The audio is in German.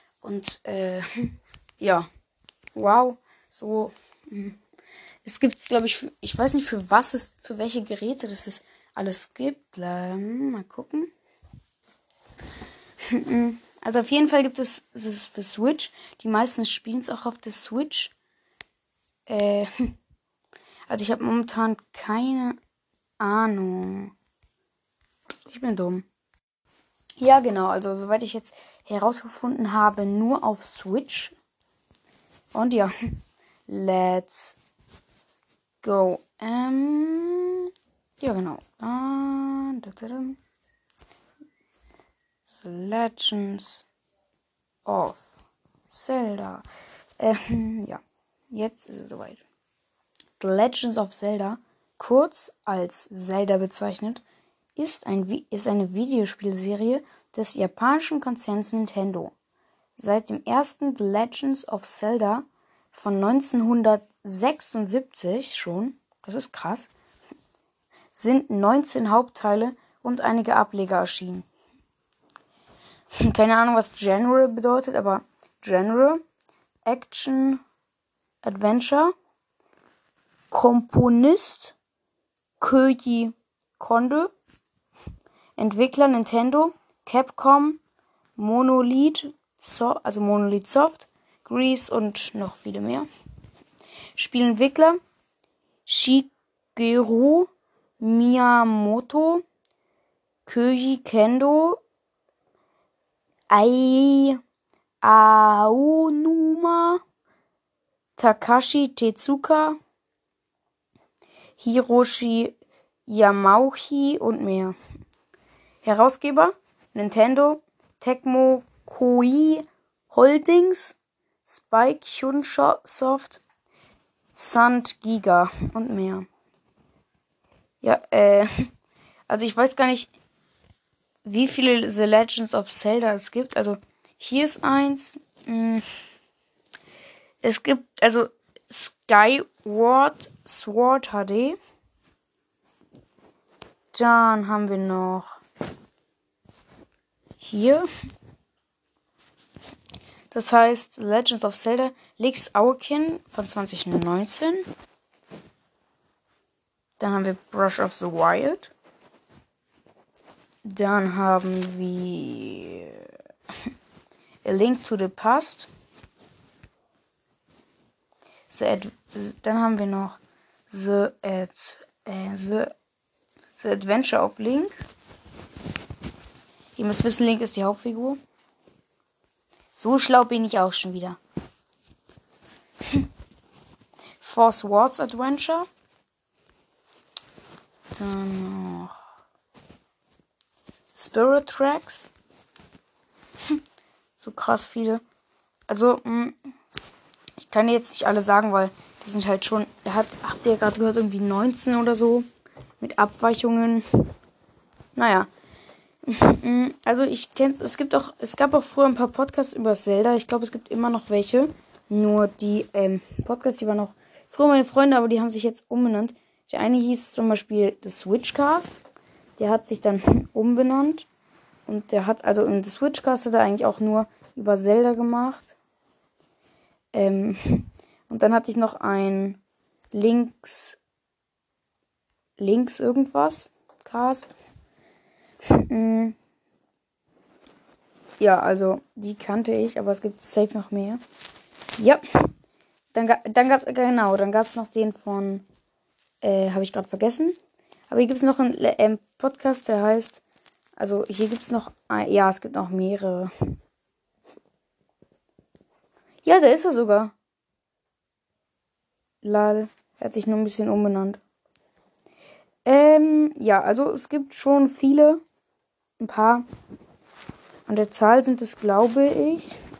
Und äh, ja, wow, so, hm. es gibt, glaube ich, ich weiß nicht für was es, für welche Geräte das es alles gibt. Ähm, mal gucken. Also auf jeden Fall gibt es es für Switch. Die meisten spielen es auch auf der Switch. Äh, also ich habe momentan keine Ahnung. Ich bin dumm. Ja, genau. Also soweit ich jetzt herausgefunden habe, nur auf Switch. Und ja, let's go. Ähm, ja, genau. The Legends of Zelda. Ähm, ja, jetzt ist es soweit. The Legends of Zelda, kurz als Zelda bezeichnet, ist, ein, ist eine Videospielserie des japanischen Konzerns Nintendo. Seit dem ersten The Legends of Zelda von 1976 schon, das ist krass, sind 19 Hauptteile und einige Ableger erschienen. Keine Ahnung, was Genre bedeutet, aber Genre, Action, Adventure, Komponist, Koji Kondo, Entwickler Nintendo, Capcom, Monolith, so also Monolith Soft, Grease und noch viele mehr. Spielentwickler Shigeru Miyamoto, Koji Kendo, Ai Aonuma, Takashi Tezuka, Hiroshi Yamauchi und mehr. Herausgeber Nintendo, Tecmo Koei Holdings, Spike Chunsoft, Sant Giga und mehr. Ja, äh, also ich weiß gar nicht, wie viele The Legends of Zelda es gibt. Also hier ist eins. Mh, hm, es gibt also Skyward Sword HD. Dann haben wir noch hier. Das heißt Legends of Zelda Link's Awakening von 2019. Dann haben wir Brush of the Wild. Dann haben wir A Link to the Past. The dann haben wir noch The, Ad äh, The, The Adventure of Link. Ihr müsst wissen, Link ist die Hauptfigur. So schlau bin ich auch schon wieder. Four Swords Adventure. Dann noch Spirit Tracks. so krass viele. Also, mh, mm, ich kann jetzt nicht alle sagen, weil die sind halt schon. Er hat, habt ihr gerade gehört, irgendwie 19 oder so. Mit Abweichungen. Naja. Also ich kenn's, es gibt auch, es gab auch früher ein paar Podcasts über Zelda. Ich glaube, es gibt immer noch welche. Nur die ähm, Podcasts, die waren noch früher meine Freunde, aber die haben sich jetzt umbenannt. Der eine hieß zum Beispiel The Switchcast. Der hat sich dann umbenannt. Und der hat, also in The Switchcast hat er eigentlich auch nur über Zelda gemacht. Ähm, und dann hatte ich noch ein Links. Links irgendwas. Cast. Mm. Ja, also die kannte ich, aber es gibt safe noch mehr. Ja. Dann, dann gab genau, dann gab es noch den von, äh, habe ich gerade vergessen. Aber hier gibt es noch einen äh, Podcast, der heißt, also hier gibt es noch, äh, ja, es gibt noch mehrere. Ja, da ist er sogar. Lal. Er hat sich nur ein bisschen umbenannt. Ähm, ja, also es gibt schon viele. Ein paar. An der Zahl sind es, glaube ich,